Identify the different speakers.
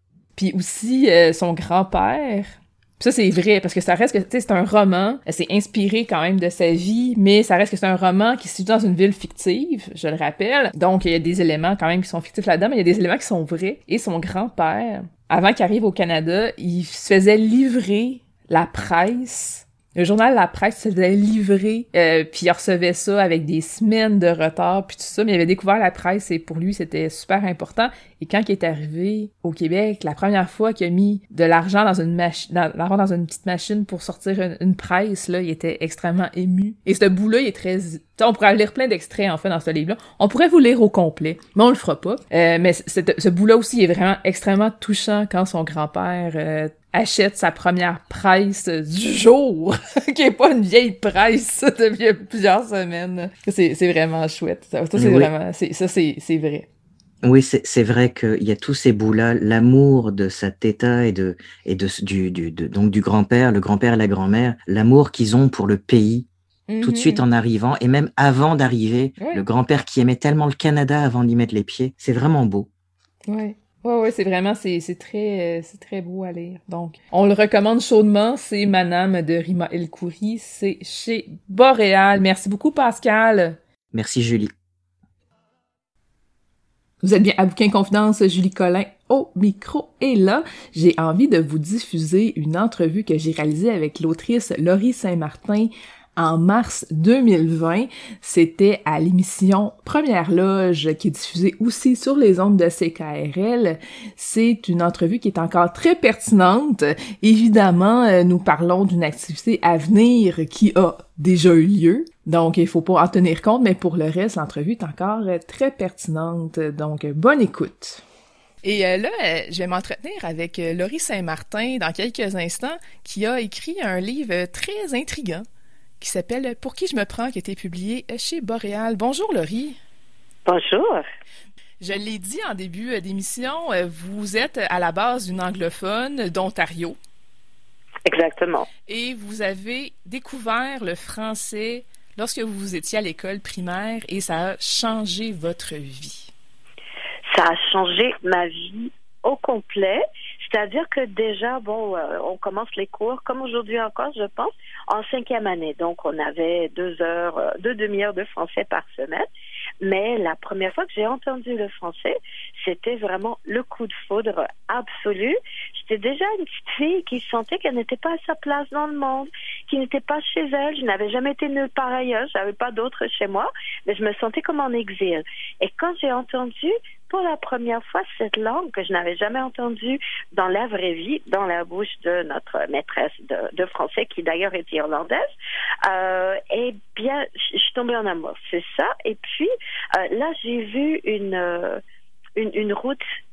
Speaker 1: Puis aussi, euh, son grand-père, ça, c'est vrai, parce que ça reste que, tu sais, c'est un roman, c'est inspiré quand même de sa vie, mais ça reste que c'est un roman qui se situe dans une ville fictive, je le rappelle. Donc, il y a des éléments quand même qui sont fictifs là-dedans, mais il y a des éléments qui sont vrais. Et son grand-père, avant qu'il arrive au Canada, il se faisait livrer la presse le journal La Presse se faisait livrer, euh, puis il recevait ça avec des semaines de retard, puis tout ça, mais il avait découvert la presse et pour lui, c'était super important. Et quand il est arrivé au Québec, la première fois qu'il a mis de l'argent dans une machine, dans, dans une petite machine pour sortir une, presse, là, il était extrêmement ému. Et ce bout-là, il est très... On pourrait lire plein d'extraits, en fait, dans ce livre-là. On pourrait vous lire au complet, mais on le fera pas. Euh, mais ce bout-là aussi est vraiment extrêmement touchant quand son grand-père euh, achète sa première presse du jour, qui est pas une vieille presse depuis plusieurs semaines. C'est, vraiment chouette. Ça, c'est vraiment, ça, c'est, vrai.
Speaker 2: Oui, c'est vrai qu'il y a tous ces bouts-là, l'amour de sa téta et de et de du, du donc du grand-père, le grand-père et la grand-mère, l'amour qu'ils ont pour le pays. Tout de suite mm-hmm. en arrivant et même avant d'arriver, le grand-père qui aimait tellement le Canada avant d'y mettre les pieds, c'est vraiment beau.
Speaker 1: Ouais. Ouais, ouais, c'est vraiment, c'est, très, c'est très beau à lire. Donc, on le recommande chaudement. C'est Manam de Rima El Khoury. C'est chez Boréal. Merci beaucoup, Pascal.
Speaker 2: Merci, Julie.
Speaker 1: Vous êtes bien à Bouquin Confidence, Julie Collin au micro. Et là, j'ai envie de vous diffuser une entrevue que j'ai réalisée avec l'autrice Laurie Saint-Martin en mars 2020. C'était à l'émission Première Loge qui est diffusée aussi sur les ondes de CKRL. C'est une entrevue qui est encore très pertinente. Évidemment, euh, nous parlons d'une activité à venir qui a déjà eu lieu. Donc, il faut pas en tenir compte, mais pour le reste, l'entrevue est encore très pertinente. Donc, bonne écoute. Et euh, là, euh, je vais m'entretenir avec Laurie Saint-Martin dans quelques instants, qui a écrit un livre très intrigant qui s'appelle Pour qui je me prends, qui a été publié chez Boréal. Bonjour Laurie.
Speaker 3: Bonjour.
Speaker 1: Je l'ai dit en début d'émission, euh, vous êtes à la base d'une anglophone d'Ontario.
Speaker 3: Exactement.
Speaker 1: Et vous avez découvert le français lorsque vous étiez à l'école primaire et ça a changé votre vie.
Speaker 3: Ça a changé ma vie au complet. C'est-à-dire que déjà, bon, euh, on commence les cours, comme aujourd'hui encore, je pense, en cinquième année. Donc, on avait deux heures, euh, deux demi-heures de français par semaine. Mais la première fois que j'ai entendu le français, c'était vraiment le coup de foudre absolu. J'étais déjà une petite fille qui sentait qu'elle n'était pas à sa place dans le monde, qui n'était pas chez elle. Je n'avais jamais été nulle part ailleurs. J'avais pas d'autre chez moi, mais je me sentais comme en exil. Et quand j'ai entendu pour la première fois, cette langue que je n'avais jamais entendue dans la vraie vie, dans la bouche de notre maîtresse de, français, qui d'ailleurs est irlandaise, euh, eh bien, je suis tombée en amour. C'est ça. Et puis, euh, là, j'ai vu une, euh, une, une route